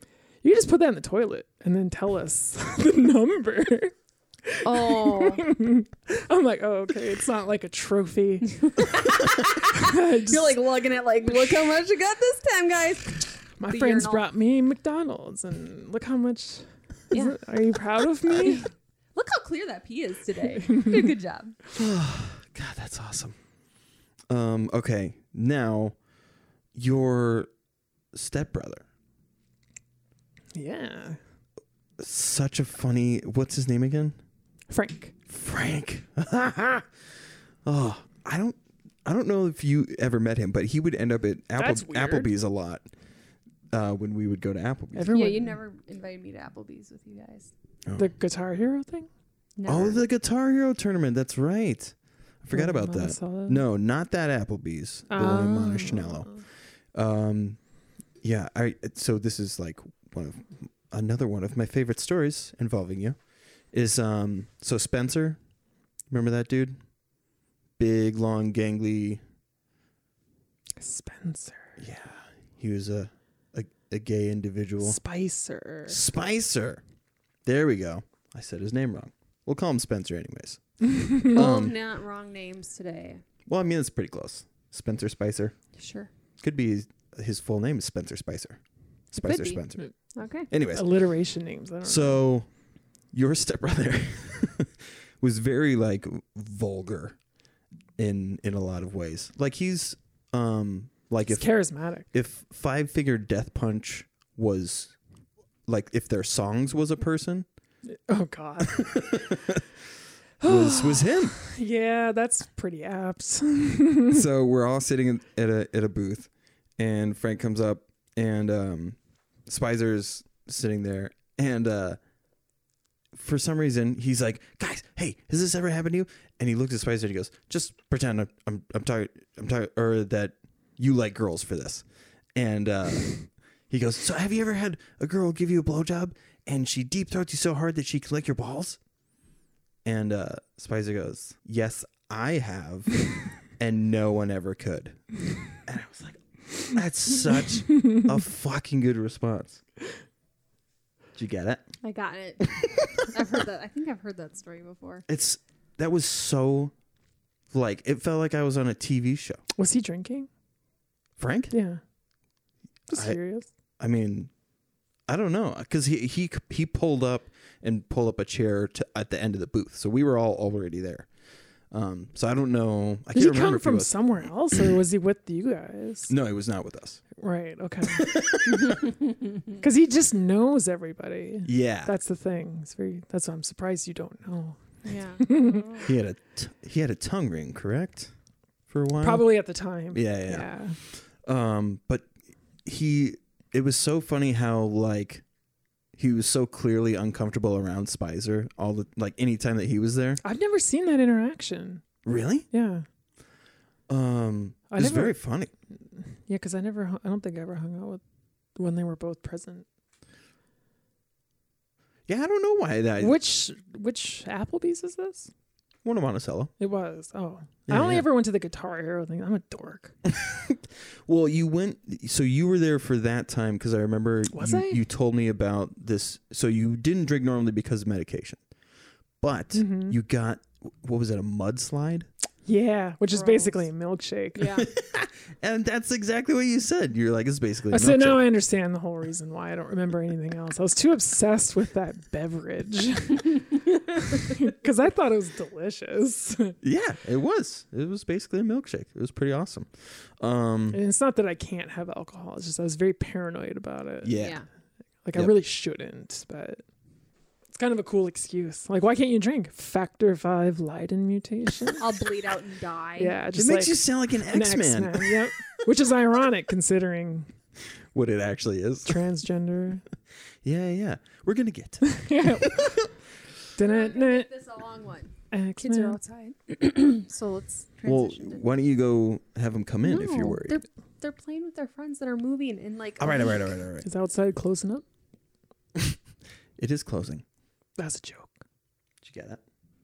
you just put that in the toilet and then tell us the number. oh, I'm like, oh, okay. It's not like a trophy. you're like lugging it. Like, look how much you got this time, guys. My the friends urinal. brought me McDonald's, and look how much. Yeah. isn't- Are you proud of me? Look how clear that pee is today. You did a good job. God, that's awesome. Um, okay, now your stepbrother. yeah, Such a funny. What's his name again? Frank. Frank. oh, I don't. I don't know if you ever met him, but he would end up at Apple, That's weird. Applebee's a lot uh, when we would go to Applebee's. Everyone. Yeah, you never invited me to Applebee's with you guys. the Guitar Hero thing. Never. Oh, the Guitar Hero tournament. That's right. I forgot Oh, about that. Monticello. No, not that Applebee's. Oh. The one in Monticello. Um, yeah. I. So this is like one of another one of my favorite stories involving you is um. So Spencer, remember that dude? Big, long, gangly. Spencer. Yeah. He was a a, a gay individual. Spicer. Spicer. There we go. I said his name wrong. We'll call him Spencer anyways. Um, Both not wrong names today. Well, I mean, it's pretty close. Spencer Spicer. Sure. Could be his, his full name is Spencer Spicer. Spicer be. Spencer. Okay. Anyways, Alliteration names. Hmm. I don't know. so your stepbrother was very like vulgar in in a lot of ways. Like he's um like It's if charismatic. if Five Figure Death Punch was like if their songs was a person Oh God. was was him. yeah, that's pretty apt. so we're all sitting in- at a at a booth, and Frank comes up, and um, Spizer's sitting there, and uh, for some reason he's like, "Guys, hey, has this ever happened to you?" And he looks at Spicer and he goes, "Just pretend I'm I'm, I'm tired, I'm tired, or that you like girls for this." And uh, he goes, "So have you ever had a girl give you a blowjob and she deep throats you so hard that she can lick your balls?" And uh, Spicer goes, "Yes, I have." and no one ever could. And I was like, that's such a fucking good response. Did you get it? I got it. I've heard that. I think I've heard that story before. It's that was so like it felt like I was on a TV show. Was he drinking? Frank? Yeah. Just I- curious. I mean, I don't know cuz he he he pulled up and pulled up a chair to, at the end of the booth. So we were all already there. Um, so I don't know. I Did can't he remember come if from was. somewhere else, or was he with you guys? No, he was not with us. Right. Okay. Because he just knows everybody. Yeah. That's the thing. It's very. That's why I'm surprised you don't know. Yeah. he had a t- he had a tongue ring, correct? For a while. Probably at the time. Yeah, yeah. yeah. Yeah. um but he it was so funny how like he was so clearly uncomfortable around Spicer all the like any time that he was there. I've never seen that interaction. Really? Yeah. Um I it's never- very funny. Yeah. Because I never. hu- I don't think I ever hung out with when they were both present. Yeah, I don't know why that which which Applebee's is this? one of Monticello. It was. Oh, I Yeah, only yeah. ever went to the Guitar Hero thing. I'm a dork. Well, you went so you were there for that time cuz I remember Was you, I? you told me about this so you didn't drink normally because of medication. But Mhm. you got what was it a mudslide? Yeah, which is Gross. basically a milkshake. Yeah. And that's exactly what you said. You're like it's basically a So milkshake. now I understand the whole reason why I don't remember anything else. I was too obsessed with that beverage because I thought it was delicious. And Yeah, it was. It was basically a milkshake. It was pretty awesome. Um, it's not that I can't have alcohol; it's just I was very paranoid about it. yeah. like I Yep. really shouldn't, but it's kind of a cool excuse. Like, why can't you drink? Factor Five Leiden mutation. I'll bleed out and die. yeah, It just makes like- you sound like an An X Man. X-Men, yep. Which is ironic considering What it actually is. transgender. Yeah, yeah. We're gonna get. To that. Dun-dun-dun. Make this a long one. Kids are X-Men. outside, so let's well, transition. to- why don't you go have them come in if No, you're worried? They're, they're playing with their friends that are moving and like. All right, all right, all right, all right. Is outside closing up? It is closing. That's a joke. Did you get that?